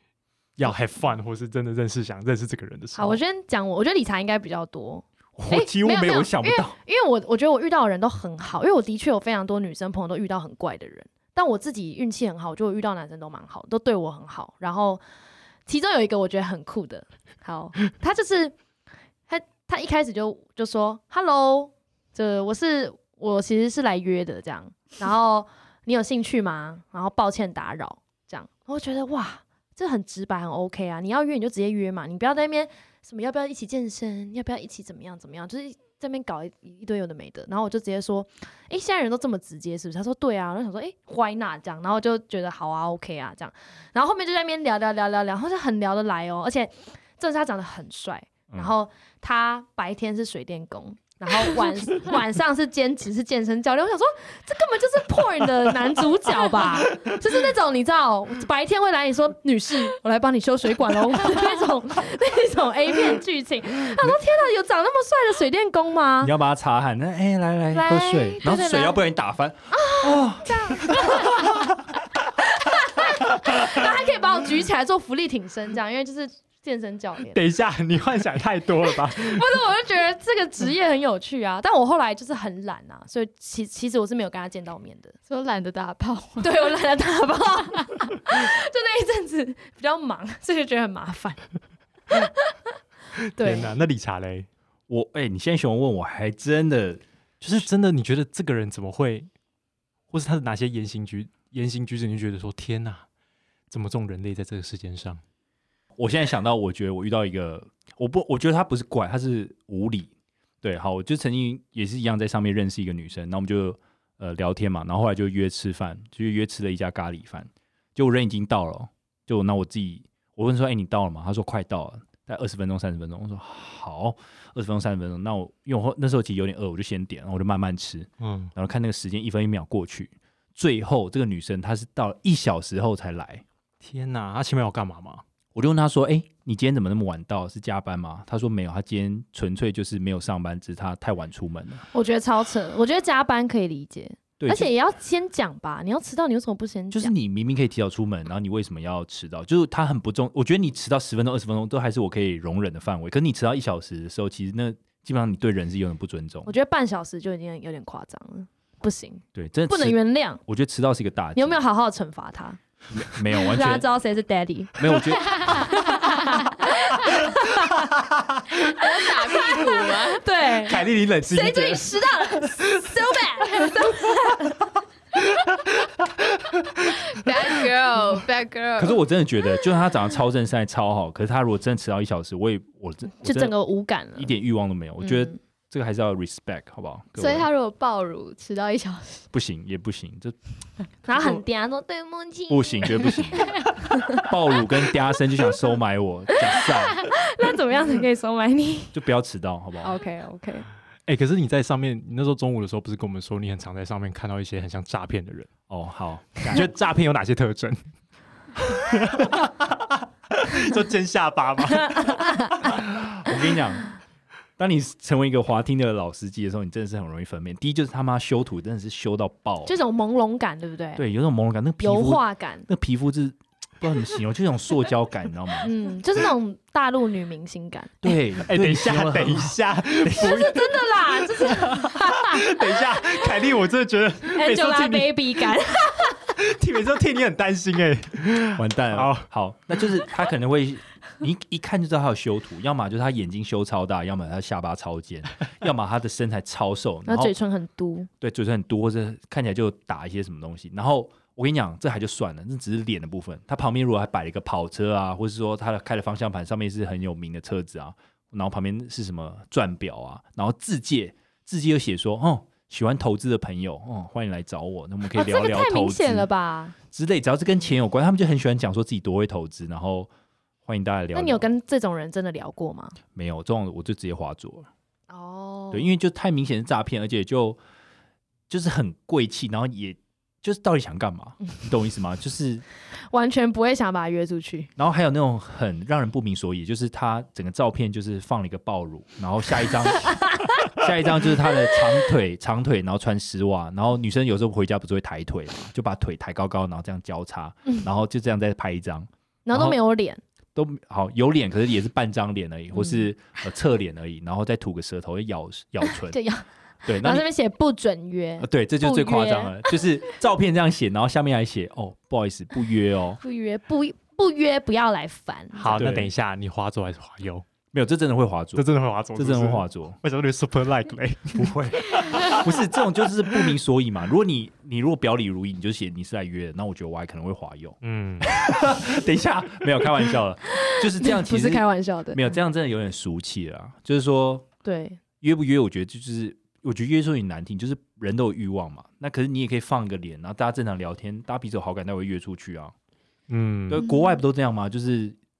要 have fun，或是真的认识想认识这个人的时 好，候，哦哎我先讲我，我觉得理查应该比较多，我几乎没有没没有有想不到，因为我我觉得我遇到的人都很好，因为我的确有非常多女生朋友都遇到很怪的人，但我自己运气很好，我就遇到男生都蛮好，都对我很好。然后其中有一个我觉得很酷的，好，他就是他他一开始就就说 “hello”，这我是我其实是来约的这样，然后你有兴趣吗？然后抱歉打扰这样，我觉得哇，这很直白，很 OK 啊。你要约你就直接约嘛，你不要在那边什么要不要一起健身，要不要一起怎么样怎么样，就是这边搞一一堆有的没的。然后我就直接说，诶，现在人都这么直接是不是？他说对啊，然后想说，诶 w h y not 这样？然后就觉得好啊，OK 啊这样。然后后面就在那边聊聊聊聊聊，好像很聊得来哦，而且正是他长得很帅，嗯然后他白天是水电工。然后晚晚上是兼职是健身教练，我想说这根本就是 porn 的男主角吧，就是那种你知道白天会来你说女士，我来帮你修水管喽， 那种那种 A 片剧情。他说天哪，有长那么帅的水电工吗你？要把他擦汗，那哎来来啊来喝水对，然后对水来要不然打翻，然后还可以把我举起来做浮力挺身，这样，因为就是健身教 练。等一下， 你幻想太多了吧？不是，我就觉得这个职业很有趣啊。但我后来就是很懒啊，所以其其实我是没有跟他见到面的。说懒得打炮 吗？ 对我懒得打包， 就那一阵子比较忙，所以就觉得很麻 烦。对天，哪，那理查嘞，我哎、你现在喜欢问我，还真的就是真的，你觉得这个人怎么会，或是他的哪些言行举言行举止，你就觉得说天哪，怎么这种人类在这个世界上？我现在想到，我觉得我遇到一个，我不，我觉得他不是怪，他是无理。对，好，我就曾经也是一样在上面认识一个女生，然后我们就呃聊天嘛，然后后来就约吃饭，就约吃了一家咖喱饭，就我人已经到了哦，就那我自己我问说，哎、你到了吗？他说快到了，大概二十分钟三十分钟。我说好，二十分钟三十分钟，那我因为我那时候其实有点饿，我就先点，然后我就慢慢吃，嗯，然后看那个时间一分一秒过去，最后这个女生她是到了一小时后才来，天哪，他前面有干嘛吗？我就问她说：“哎、你今天怎么那么晚到？是加班吗？”她说：“没有，她今天纯粹就是没有上班，只是她太晚出门了。我觉得超扯，我觉得加班可以理解，”对，而就且也要先讲吧。你要迟到，你为什么不先就是讲？你明明可以提早出门，然后你为什么要迟到？就是她很不重，我觉得你迟到十分钟、二十分钟都还是我可以容忍的范围，可是你迟到一小时的时候，其实那基本上你对人是有点不尊重我。觉得半小时就已经有点夸张了，不行，对，真的不能迟。原谅。我觉得迟到是一个大忌。你有没有好好惩罚他，没？没有，完让他全知道谁是 daddy？没有。我觉得 打屁股吗？ 对，凯莉，你冷静谁最迟 到了？So bad！ Bad girl, bad girl。可是我真的觉得，就算他长得超正，身材超好，可是他如果真的迟到一小时，我也我真我就真整个无感了。一点欲望都没有。我觉得嗯这个还是要 respect，好不好？各所以位他如果爆乳迟到一小时，，不行也不行，这然后很嗲说对不起，不行，绝对不行。暴乳跟嗲声就想收买我，假赛那怎么样才可以收买你就不要迟到，好不好？ ？OK OK，哎、可是你在上面，你那时候中午的时候不是跟我们说，你很常在上面看到一些很像诈骗的 人？哦，好，你觉得诈骗有哪些特 征？说尖下巴吗？我跟你讲，当你成为一个滑听的老司机的时候，你真的是很容易分辨。第一就是他妈修图真的是修到爆，这种朦胧感，对不对？，对，有种朦胧感，那个皮油肤，画感，那个皮肤是不知道怎么形容，就那种塑胶感，你知道吗？嗯，就是那种大陆女明星感。对，对哎、等一你形容下，得很等一好下， 真的啦，就是等一下，凯莉，我真的觉得 每次都替你， Angelababy 感。替每次都替你很担心哎、完蛋了。好那就是他可能会，你一看就知道他有修图，要么就是他眼睛修超大，要么他下巴超尖，要么他的身材超 瘦，然然后后嘴唇很嘟，对嘴唇很多，或者看起来就打一些什么东西。然后我跟你讲，这还就算了，那只是脸的部分。他旁边如果还摆了一个跑车啊，或是说他的开的方向盘上面是很有名的车子啊，然后旁边是什么钻表啊，然后字界字界又写说哦。喜欢投资的朋友，哦，欢迎来找我，那我们可以哦，这聊个聊太投明资。显了吧？之类，只要是跟钱有关，他们就很喜欢讲说自己多会投资，然后欢迎大家聊聊。那你有跟这种人真的聊过吗？没有这种，我就直接划左了。哦对，因为就太明显是诈骗，而且就就是很贵气，然后也就是到底想干嗯嘛，你懂我意思吗？就是，完全不会想把他约出去。然后还有那种很让人不明所以，就是他整个照片就是放了一个暴乳，然后下一 张下一张就是他的长腿长腿，然后穿丝袜，然后女生有时候回家不是会抬腿嘛，就把腿抬高高，然后这样交叉，嗯然后就这样再拍一张。然然后都后没有脸，都好有脸，可是也是半张脸而已，或嗯是呃侧脸而已，然后再吐个舌头，咬咬唇 就要对，然那后你上面写不准约呃，对，这就是最夸张了，就是照片这样写，然后下面还写哦，不好意思，不约哦，不约不不约不要来烦。好，那对等一下，你滑左还是滑右？没有，这真的会滑这左，真的会滑左，这真的是会不是滑。左，为什么你 super like 嘞？ 不会，不是这种就是不明所以嘛。如果你你如果表里如一，你就写你是来约的，那我觉得我还可能会滑右。 嗯，等一下，没有开玩笑了，就是这样， 不其是实开玩笑的没，有这样真的有点俗气了啊，就是说对，约不约，我觉得就是，我觉得约说你难听，就是人都有欲望嘛。那可是你也可以放个脸，然后大家正常聊天，大家彼此有好感，才会约出去啊。嗯对，国外 不都这样吗？就是，